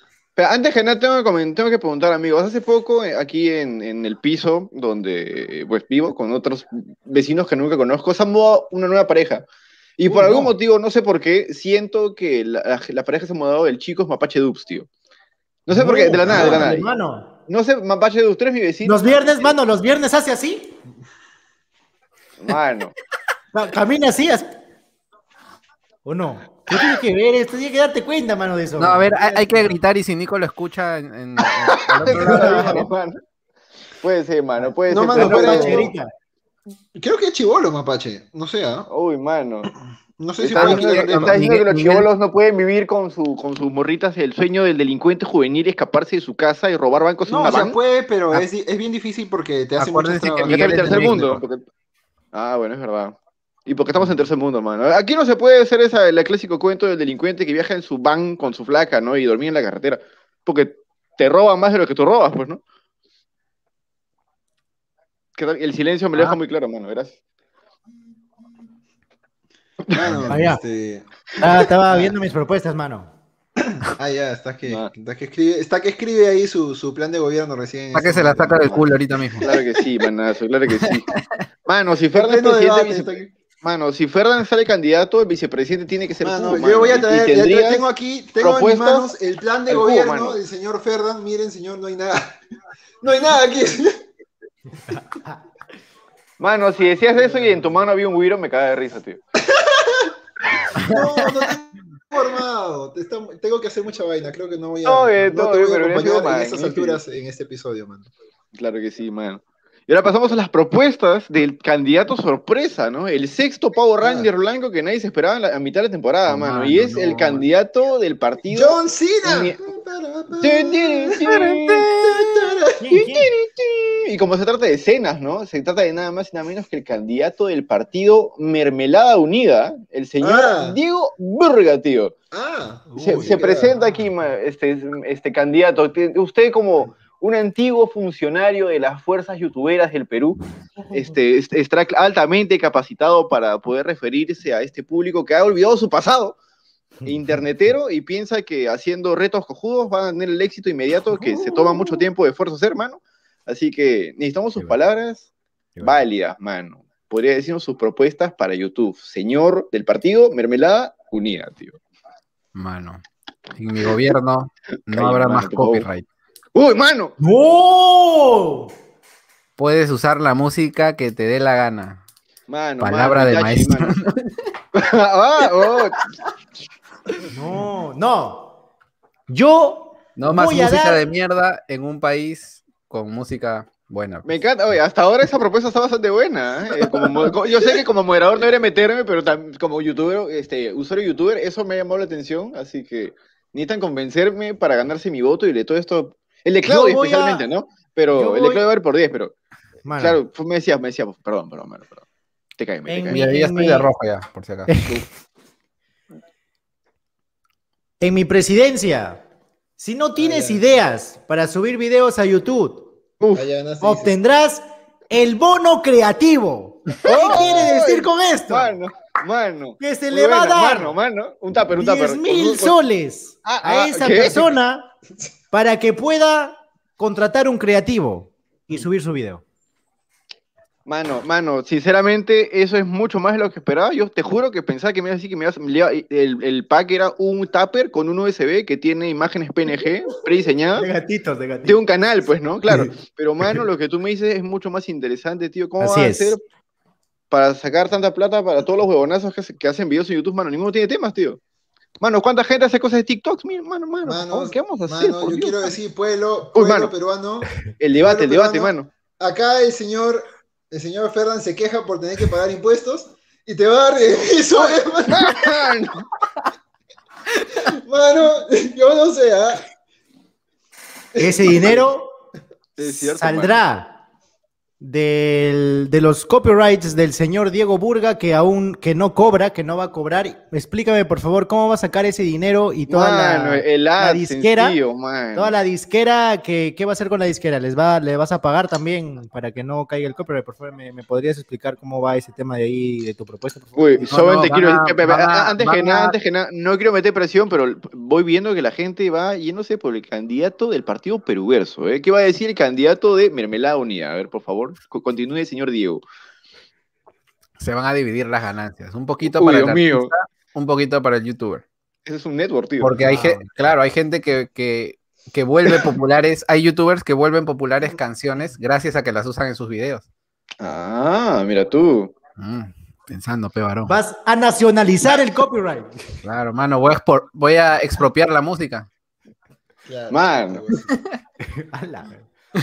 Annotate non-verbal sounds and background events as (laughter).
Pero antes que nada, tengo que, comen- tengo que preguntar, amigos. Hace poco, eh, aquí en, en el piso donde eh, pues, vivo, con otros vecinos que nunca conozco, se han mudado una nueva pareja. Y por Uy, algún no. motivo, no sé por qué, siento que la, la- la pareja se ha mudado, el chico es Mapache Dubs, tío. No sé por qué, de la nada, de la nada. Mano. No sé, Mapache Dubs, tú eres mi vecino. Los viernes, mano, los viernes hace así. (laughs) Mano. Ca- Camina así. as- ¿O no? ¿Qué tiene que ver esto? Tienes que darte cuenta, mano, de eso. No, a ver, hay, hay que gritar y si Nico lo escucha en, en- en- al otro lado, Mano, mano. Puede ser, mano, puede No, ser. mano, pero- fuera de- Pacherita. Creo que es chivolo, Mapache. No sé, ¿ah? Uy, mano. No sé si Está puedo diciendo, quitar está el Miguel- diciendo que los Miguel- chivolos no pueden vivir con, su, con sus morritas. El sueño del delincuente juvenil es escaparse de su casa y robar bancos en No, una o sea, van. Ah. puede, pero es, di- es bien difícil porque te hace muchas Acuérdense que trabas. Porque estamos en Miguel es tercer del mundo. México. porque- Ah, bueno, es verdad. Y porque estamos en tercer mundo, mano. Aquí no se puede hacer esa, el clásico cuento del delincuente que viaja en su van con su flaca, ¿no? Y dormir en la carretera. Porque te roban más de lo que tú robas, pues, ¿no? ¿Qué tal? El silencio me lo deja Ah. muy claro, mano. Gracias. Mano, Ah, ya. este, Ah, estaba viendo mis propuestas, mano. ah, ya, está que, Ah. está que escribe, está que escribe ahí su, su plan de gobierno recién. este, Está que se la saca del culo ahorita mismo. Claro que sí, manazo, claro que sí. Mano, si Está en Ferdan es pleno presidente, debate, vice- está que- Mano, si Ferdan sale candidato, el vicepresidente tiene que ser Mano, tú, yo mano. voy Y a traer, ya tendrías- tengo aquí, tengo en mis propuestas manos el plan de al cubo, gobierno mano. del señor Ferdan. Miren, señor, no hay nada. (laughs) No hay nada aquí. (laughs) Mano, si decías eso y en tu mano había un guiro, me caga de risa, tío. No, no tengo formado. Te está- tengo que hacer mucha vaina. Creo que no voy a, No, eh, no, te voy eh, a pero hubiera sido acompañar en estas magnífico. alturas en este episodio, mano. Claro que sí, mano. Y ahora pasamos a las propuestas del candidato sorpresa, ¿no? El sexto Power Ranger blanco que nadie se esperaba en la- a mitad de temporada, Ah, mano. mano, y es no, el mano. candidato del partido. John Cena. Ni- ¿Quién, quién? Y como se trata de escenas, ¿no? Se trata de nada más y nada menos que el candidato del partido Mermelada Unida, el señor Ah. Diego Burga, tío. Ah, se, Uy, se qué presenta aquí ma- este, este candidato. Te- Usted como un antiguo funcionario de las fuerzas youtuberas del Perú, este, es- está altamente capacitado para poder referirse a este público que ha olvidado su pasado internetero y piensa que haciendo retos cojudos van a tener el éxito inmediato que se toma mucho tiempo de esfuerzo hacer, mano. Así que necesitamos sus Qué bueno. palabras Qué bueno. válidas, mano. Podría decirnos sus propuestas para YouTube. Señor del partido, mermelada, unida, tío. Mano, en mi gobierno Calla, no habrá mano, más por favor. copyright. ¡Uy, mano! ¡No! Puedes usar la música que te dé la gana. Mano, Palabra de Itachi, maestro. mano. (laughs) Ah, oh, No, no. Yo, No más Voy a música dar- de mierda en un país con música buena. pues. me encanta. Oye, hasta ahora esa propuesta está bastante buena. ¿eh? Eh, como mo- co- yo sé que como moderador no debería meterme, pero tam- como youtuber, este, usuario youtuber, eso me ha llamado la atención. Así que necesitan convencerme para ganarse mi voto y de todo esto. El de Claudio Yo voy a- especialmente, ¿no? Pero yo el de voy- Claudio va a ir por 10, pero pues mano, claro, fue- me decías, me decías, perdón, perdón, mano, perdón. Te cae, te En cae. mi- Ya, ya estoy de rojo ya, por si acaso. En mi presidencia, si no tienes ya. ideas para subir videos a YouTube, Uf, Ah, ya ganaste, dice. obtendrás el bono creativo. (laughs) ¿Qué quiere decir con esto? mano, mano. Que se Muy le va a buena, dar Mano, mano. Un tupper, un tupper. 10 mil Con- soles Ah, a ah, esa ¿qué? (laughs) persona para que pueda contratar un creativo y subir su video. Mano, mano, sinceramente, eso es mucho más de lo que esperaba. Yo te juro que pensaba que me iba a decir que me ibas- le iba- el, el pack era un tupper con un USB que tiene imágenes PNG prediseñadas gatitos, de ¿Ah? de un canal, pues, ¿no? Claro. Pero, mano, lo que tú me dices es mucho más interesante, tío. ¿Cómo Así vas a es. hacer para sacar tanta plata para todos los huevonazos que, hace- que hacen videos en YouTube, mano? Ninguno tiene temas, tío. Mano, ¿cuánta gente hace cosas de TikTok? Mira, mano, mano, por Manos, favor, ¿qué vamos a hacer? Mano, por yo Dios? quiero decir, pueblo, Uy, pueblo mano. peruano. El debate, el Pueblo debate, peruano. mano. (laughs) Acá el señor, el señor Ferdan se queja por tener que pagar impuestos y te va a (laughs) dar regreso, eh, mano. Mano, (laughs) Mano, yo no sé, ¿ah? (laughs) Ese dinero es cierto, saldrá del- de los copyrights del señor Diego Burga que aún que no cobra, que no va a cobrar. Explícame por favor cómo va a sacar ese dinero y toda Mano, la el AdSense, disquera, tío, mano. toda la disquera que qué va a hacer con la disquera. Les va le vas a pagar también para que no caiga el copyright. Por favor, me, me podrías explicar cómo va ese tema de ahí de tu propuesta. por favor? Uy, No, solamente no, quiero. van a- eh, pe- pe- van a- antes van que nada, a- antes que nada, no quiero meter presión, pero voy viendo que la gente va yéndose por el candidato del partido perverso. ¿eh? ¿Qué va a decir el candidato de Mermelada Unida? A ver, por favor, co- continúe, señor Diego. (laughs) Se van a dividir las ganancias. Un poquito Uy, para el Dios mío. artista, un poquito para el youtuber. Ese es un network, tío. Porque hay gente, claro, hay gente que, que, que vuelve populares, hay youtubers que vuelven populares canciones gracias a que las usan en sus videos. Ah, mira tú. Mm, pensando, pe varón. Vas a nacionalizar el copyright. (laughs) Claro, mano, voy a, expor- voy a expropiar la música. Claro, Mano. Ala.